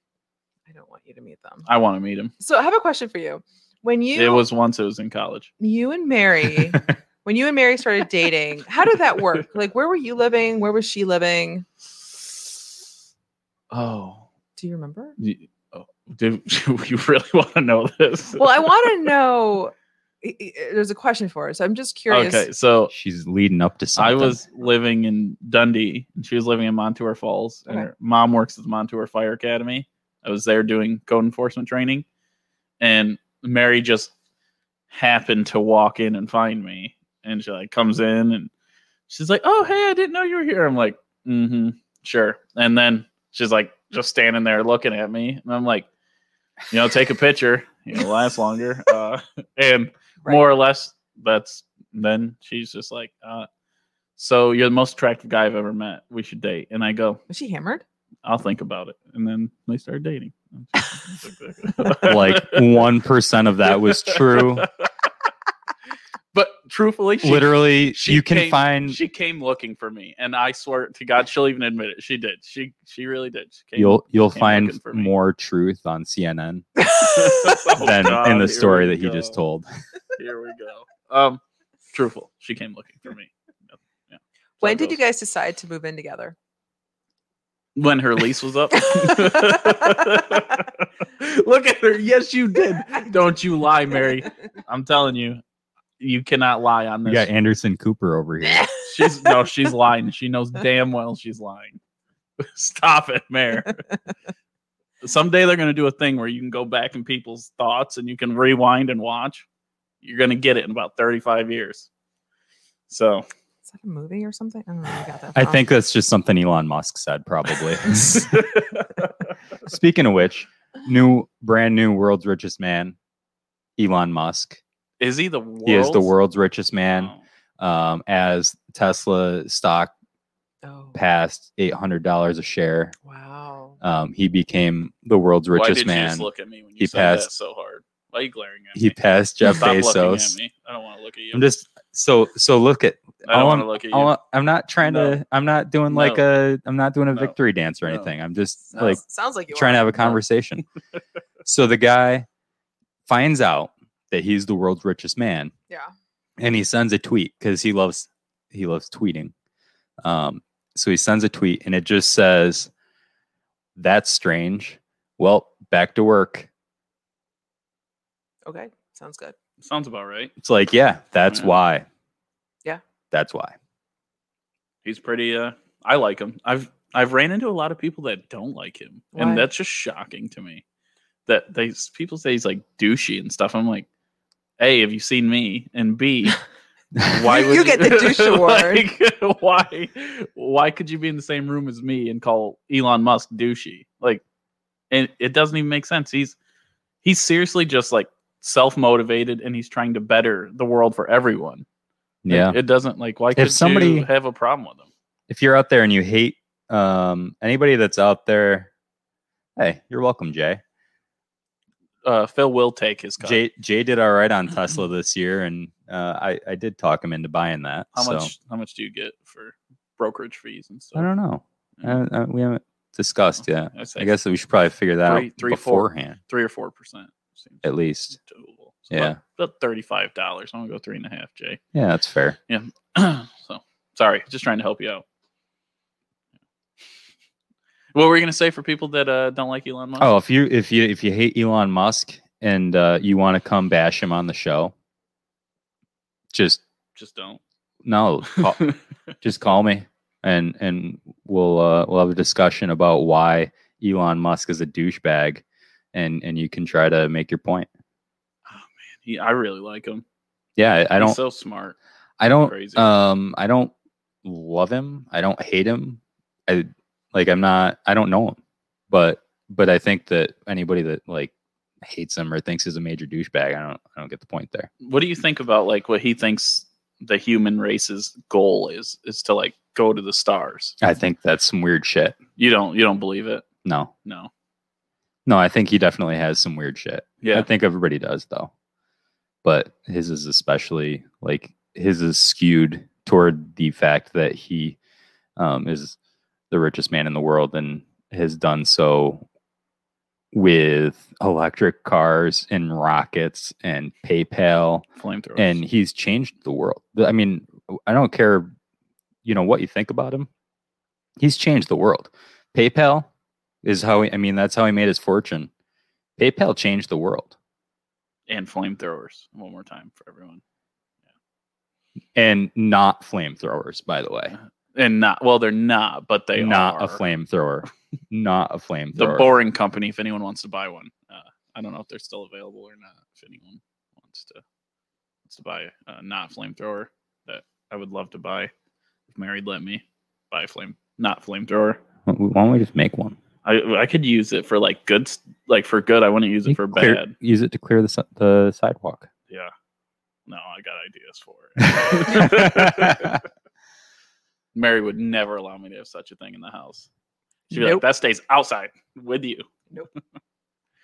I don't want you to meet them. I want to meet them. So I have a question for you. When you It was once it was in college. you and Mary, when you and Mary started dating, how did that work? Like, where were you living? Where was she living? Oh, Do you remember? you, oh, do you really want to know this? Well, I want to know. i- i- uh, There's a question for her, so I'm just curious. Okay, so She's leading up to something. I was living in Dundee, and she was living in Montour Falls, and Okay. her mom works at the Montour Fire Academy. I was there doing code enforcement training, and Mary just happened to walk in and find me, and she like comes in and she's like, "Oh, hey, I didn't know you were here." I'm like, "Mm-hmm, sure." And then she's like, just standing there looking at me, and I'm like, "You know, take a picture. You know, last longer." Uh, and Right. more or less that's then she's just like uh so you're the most attractive guy i've ever met we should date and i go Was she hammered? i'll think about it and then we started dating like one percent of that was true. but truthfully she, Literally, she you can came- find. she came looking for me and i swear to god she'll even admit it she did she she really did she came You'll you'll came find looking for me. more truth on CNN Oh, than in God, the here story we that he just go. told. here we go um truthful she came looking for me Yep, yeah. So when it did you goes. guys decide to move in together? when her lease was up. Look at her. Yes, you did. Don't you lie, Mary. I'm telling you, you cannot lie on You this. got Anderson Cooper over here. She's no, she's lying. She knows damn well she's lying. Stop it, Mary. Someday they're gonna do a thing where you can go back in people's thoughts and you can rewind and watch. You're gonna get it in about 35 years. So Is that a movie or something? I don't know. where I, got that I from. think that's just something Elon Musk said, probably. Speaking of which, new brand new world's richest man, Elon Musk. is he the Oh. world? He is the world's richest man. Um, as Tesla stock Oh, passed eight hundred dollars a share, wow. um, he became the world's Why richest did You man. just look at me when you He said that passed- so hard. Why are you glaring at He me? passed Jeff Stop looking at Bezos. me. I don't want to look at you. I'm just so so. Look at I don't all want I'm- to look at you. I want- I'm not trying to. I'm not doing like a. I'm not doing a No. victory dance or No. anything. I'm just Sounds like sounds like you trying to are. have a conversation. so the guy finds out that he's the world's richest man, yeah. and he sends a tweet because he loves he loves tweeting. Um, so he sends a tweet and it just says, "That's strange." Well, back to work. Okay, sounds good. Sounds about right. It's like, yeah, that's Yeah. why. Yeah. that's why. He's pretty. Uh, I like him. I've I've ran into a lot of people that don't like him, Why? and that's just shocking to me. That they people say he's like douchey and stuff. I'm like, a, have you seen me? And b, why You- would you get the douche Like, why why could you be in the same room as me and call Elon Musk douchey? Like, and it doesn't even make sense. He's he's seriously just like self motivated, and he's trying to better the world for everyone. Like, Yeah. it doesn't like why could somebody somebody- you have a problem with him? If you're out there and you hate um, anybody that's out there, hey, you're welcome, Jay. Uh, Phil will take his cut. Jay Jay did all right on Tesla this year, and uh, I I did talk him into buying that. how so- much? How much do you get for brokerage fees and stuff? I don't know. Yeah. Uh, uh, we haven't discussed yet. I'd say I guess that we should probably figure that Three- out three, four. beforehand, three or four percent seems at least. doable. So Yeah. about, about thirty-five dollars. I'm gonna go three and a half, Jay. Yeah, that's fair. so sorry, just trying to help you out. What were you gonna say for people that uh, don't like Elon Musk? Oh, if you if you if you hate Elon Musk and uh, you want to come bash him on the show, just just don't. no, call, just call me and and we'll uh, we'll have a discussion about why Elon Musk is a douchebag, and and you can try to make your point. He- I really like him. Yeah, I, I He's don't so smart. I don't Crazy. um I don't love him. I don't hate him. I like I'm not I don't know him. But but I think that anybody that like hates him or thinks he's a major douchebag, I don't I don't get the point there. What do you think about like what he thinks the human race's goal is? Is to like go to the stars? I think that's some weird shit. You don't. You don't believe it? No. No. No, I think he definitely has some weird shit. I Yeah. think everybody does though. But his is especially like his is skewed toward the fact that he um, is the richest man in the world and has done so with electric cars and rockets and PayPal Flamethrowers. and he's changed the world. Th- I mean, I don't care, you know, what you think about him. He's changed the world. PayPal is how he, I mean, that's how he made his fortune. PayPal changed the world. and flamethrowers. One more time for everyone. And not flamethrowers, by the way. And not well, they're not, but they not are a flamethrower. not a flamethrower. The Boring Company. If anyone wants to buy one, uh, I don't know if they're still available or not. If anyone wants to wants to buy a not flamethrower, that I would love to buy. If married, let me buy a flame not flamethrower. Why don't we just make one? I I could use it for like good, s- like for good. I wouldn't use it for Clear- bad. Use it to clear the, si- the sidewalk. Yeah. No, I got ideas for it. Mary would never allow me to have such a thing in the house. She'd be like, Nope. that stays outside with you. Nope. oh,